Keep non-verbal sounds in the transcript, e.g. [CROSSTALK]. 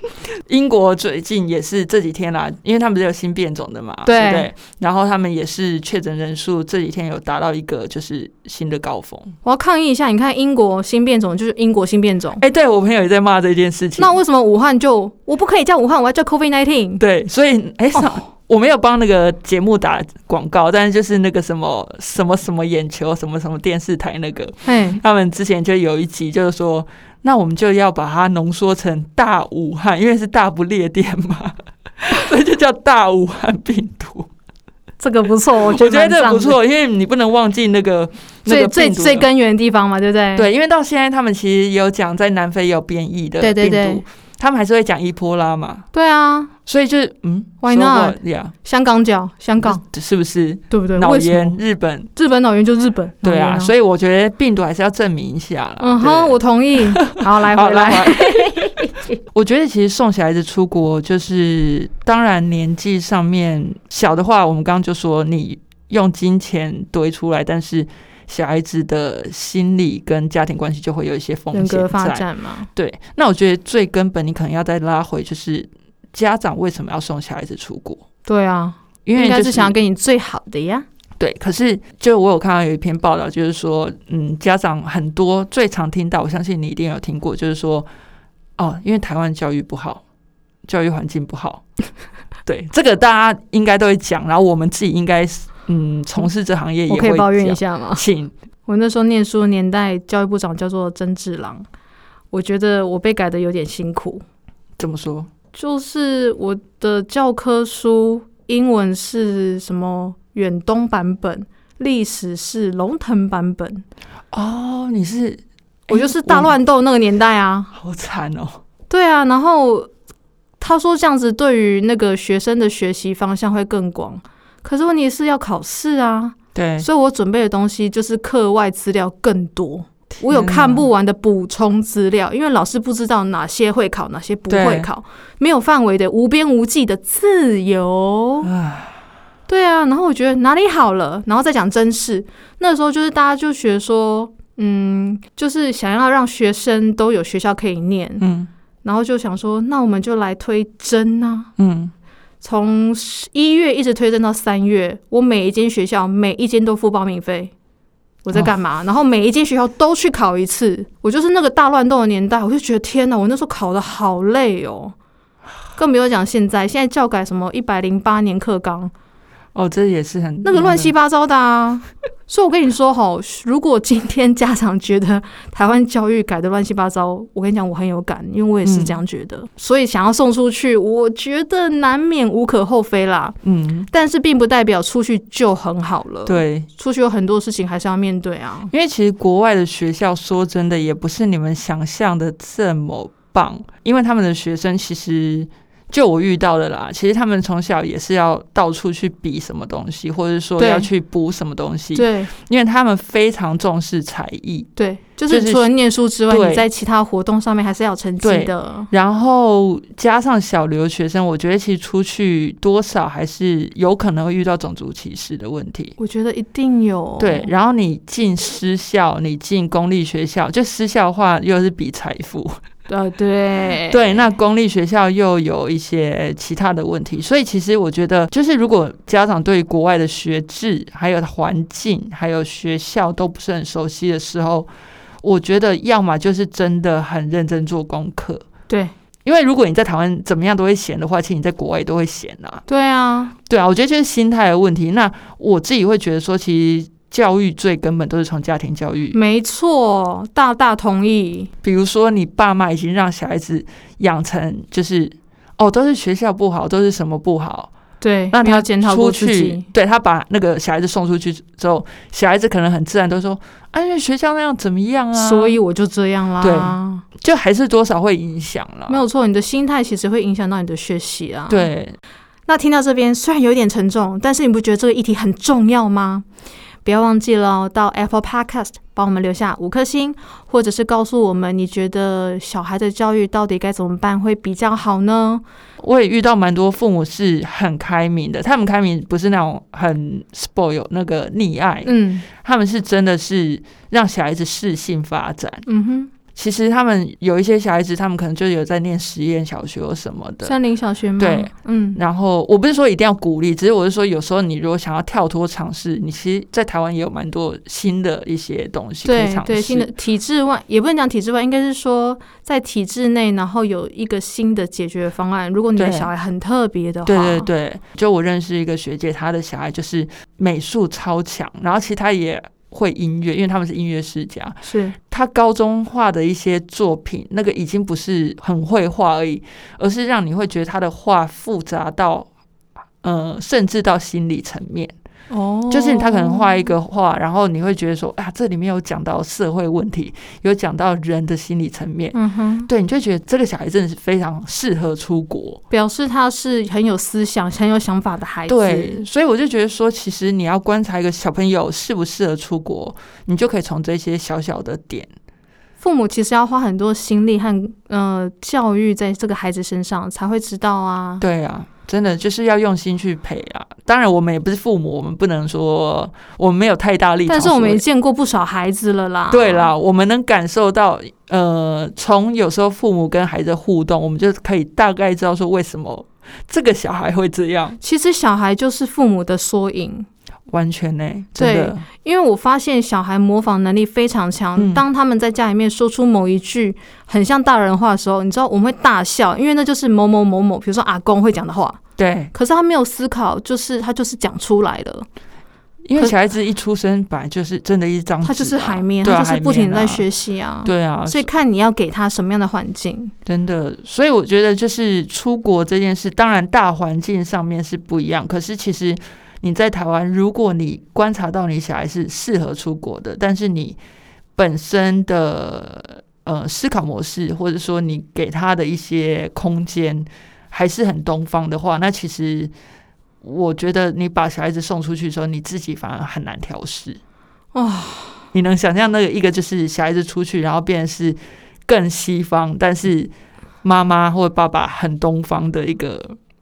英国最近也是这几天啦，因为他们不是有新变种的嘛，对不对？然后他们也是确诊人数这几天有达到一个就是新的高峰。我要抗议一下，你看英国新变种就是英国新变种，哎，对我朋友也在骂这件事情。那为什么武汉就我不可以叫武汉，我要叫 COVID nineteen？对，所以哎，哦上我没有帮那个节目打广告，但是就是那个什么什么什么眼球什么什么电视台那个， [LAUGHS] 哎， [LAUGHS] 他们之前就有一集就是说，那我们就要把它浓缩成大武汉，因为是大不列颠嘛， [LAUGHS] 所以就叫大武汉病毒。 [LAUGHS] 这个不 [LAUGHS] 错，我我觉觉得得这蛮不赞的，错，因为你不能忘记那个那最个最病毒的最根源的地方嘛，对不对？对，因为到现在他们其实也有讲，在南非也有变异的对病毒，对对他们还是会讲伊波拉嘛，对啊，所以就是嗯 Why so not？ what？Yeah，香港脚，香港是不是对不对？脑为什炎么？日本？日本脑炎就日本，对脑炎啊，所以我觉得病毒还是要证明一下啦。嗯对哼，我同意。 [LAUGHS] 好，来好回来，。 [LAUGHS] 我觉得其实送小孩子出国，就是当然年纪上面小的话，我们刚刚就说你用金钱堆出来，但是小孩子的心理跟家庭关系就会有一些风人格险发在。展嘛，对，那我觉得最根本，你可能要再拉回，就是家长为什么要送小孩子出国？对啊，因为应该就是想要给你最好的呀。对，可是就我有看到有一篇报道，就是说，嗯，家长很多最常听到，我相信你一定有听过，就是说，哦，因为台湾教育不好，教育环境 [LAUGHS] 不好，对，这个大家应该都会讲，然后我们自己应该是，嗯，从事这行业也我会可以抱怨一下讲，吗？请我那时候念书的年代，教育部长叫做曾志郎，我觉得我被改的有点辛苦。怎么说？就是我的教科书英文是什么远东版本，历史是龙腾版本，哦，你是，哎我就是大乱斗那个年代啊。好惨哦，对啊，然后他说这样子对于那个学生的学习方向会更广，可是问题是要考试啊，对，所以我准备的东西就是课外资料更多。我有天哪看不完的补充资料，因为老师不知道哪些会考，哪些不会对考，没有范围的无边无际的自由。唉对啊，然后我觉得哪里好了，然后再讲真事。那时候就是大家就学说，嗯，就是想要让学生都有学校可以念，嗯然后就想说，那我们就来推甄啊，嗯，从一月一直推甄到三月，我每一间学校每一间都付报名费。我在干嘛？然后每一间学校都去考一次，我就是那个大乱斗的年代，我就觉得天哪，我那时候考的好累哦，更不用讲现在，现在教改什么一百零八年课纲，哦，这也是很那个乱七八糟的啊。所以我跟你说吼，如果今天家长觉得台湾教育改的乱七八糟，我跟你讲，我很有感，因为我也是这样觉得，所以想要送出去，我觉得难免无可厚非啦。嗯，但是并不代表出去就很好了，，对，出去有很多事情还是要面对啊。因为其实国外的学校说真的也不是你们想象的这么棒，因为他们的学生其实就我遇到的啦，其实他们从小也是要到处去比什么东西，或者说对要去补什么东西，对因为他们非常重视才艺。对，就就是是除了念书之外，对你在其他活动上面还是要有成绩对的。然后加上小留学生，我觉得其实出去多少还是有可能会遇到种族歧视的问题。我觉得一定有，对，然后你进私校，你进公立学校，就私校的话又是比财富，呃，对对，那公立学校又有一些其他的问题，所以其实我觉得，就是如果家长对国外的学制、还有环境、还有学校都不是很熟悉的时候，我觉得要么就是真的很认真做功课，对因为如果你在台湾怎么样都会闲的话，其实你在国外也都会闲啦、对啊，对啊，我觉得这是心态的问题。那我自己会觉得说，其实。教育最根本都是从家庭教育，没错，大大同意。比如说你爸妈已经让小孩子养成就是哦，都是学校不好，都是什么不好，对，那没有他哎检讨出过自去己，，对他把那个小孩子送出去之后，小孩子可能很自然都说，啊，因为学校那样怎么样啊，所以我就这样啦。就还是多少会影响了，没有错，你的心态其实会影响到你的学习啊。，对，那听到这边虽然有点沉重，但是你不觉得这个议题很重要吗？不要忘记了哦到 Apple Podcast 帮我们留下五颗星，或者是告诉我们你觉得小孩的教育到底该怎么办会比较好呢？我也遇到蛮多父母是很开明的，他们开明不是那种很 spoil 那个溺爱，嗯他们是真的是让小孩子适性发展。嗯哼，其实他们有一些小孩子，他们可能就有在念实验小学或什么的。森林小学吗？对，嗯，然后我不是说一定要鼓励，只是我是说有时候你如果想要跳脱尝试，你其实，在台湾也有蛮多新的一些东西可以对尝试。对，新的体制外也不能讲体制外，应该是说在体制内，然后有一个新的解决方案。如果你的对小孩很特别的话，对对对，就我认识一个学姐，她的小孩就是美术超强，然后其实她也会音乐，因为他们是音乐世家。是她高中画的一些作品，那个已经不是很会画而已，而是让你会觉得她的画复杂到，呃，甚至到心理层面。哦，就是他可能画一个画，然后你会觉得说啊，这里面有讲到社会问题，有讲到人的心理层面，嗯哼，对，你就觉得这个小孩真的是非常适合出国。表示他是很有思想、很有想法的孩子。对，所以我就觉得说，其实你要观察一个小朋友适不适合出国，你就可以从这些小小的点，父母其实要花很多心力和呃教育在这个孩子身上，才会知道啊。对啊，真的就是要用心去培啊。当然，我们也不是父母，我们不能说我们没有太大力，但是我们也见过不少孩子了啦。对，啦，我们能感受到，呃，从有时候父母跟孩子的互动，我们就可以大概知道说为什么这个小孩会这样。其实小孩就是父母的缩影。完全呢、真的，因为我发现小孩模仿能力非常强，嗯当他们在家里面说出某一句很像大人话的时候，你知道我们会大笑，因为那就是某某某某，比如说阿公会讲的话，对，可是他没有思考，就是他就是讲出来了，因为可小孩子一出生本来就是真的一张、他就是海绵，对啊他就是不停地在海绵啊学习啊。对啊，所以看你要给他什么样的环境，真的，所以我觉得就是出国这件事，当然大环境上面是不一样，可是其实你在台湾，如果你观察到你小孩是适合出国的，但是你本身的呃思考模式，或者说你给他的一些空间还是很东方的话，那其实我觉得你把小孩子送出去的时候，你自己反而很难调试。哇，你能想象那个一个就是小孩子出去，然后变成是更西方，但是妈妈或爸爸很东方的一个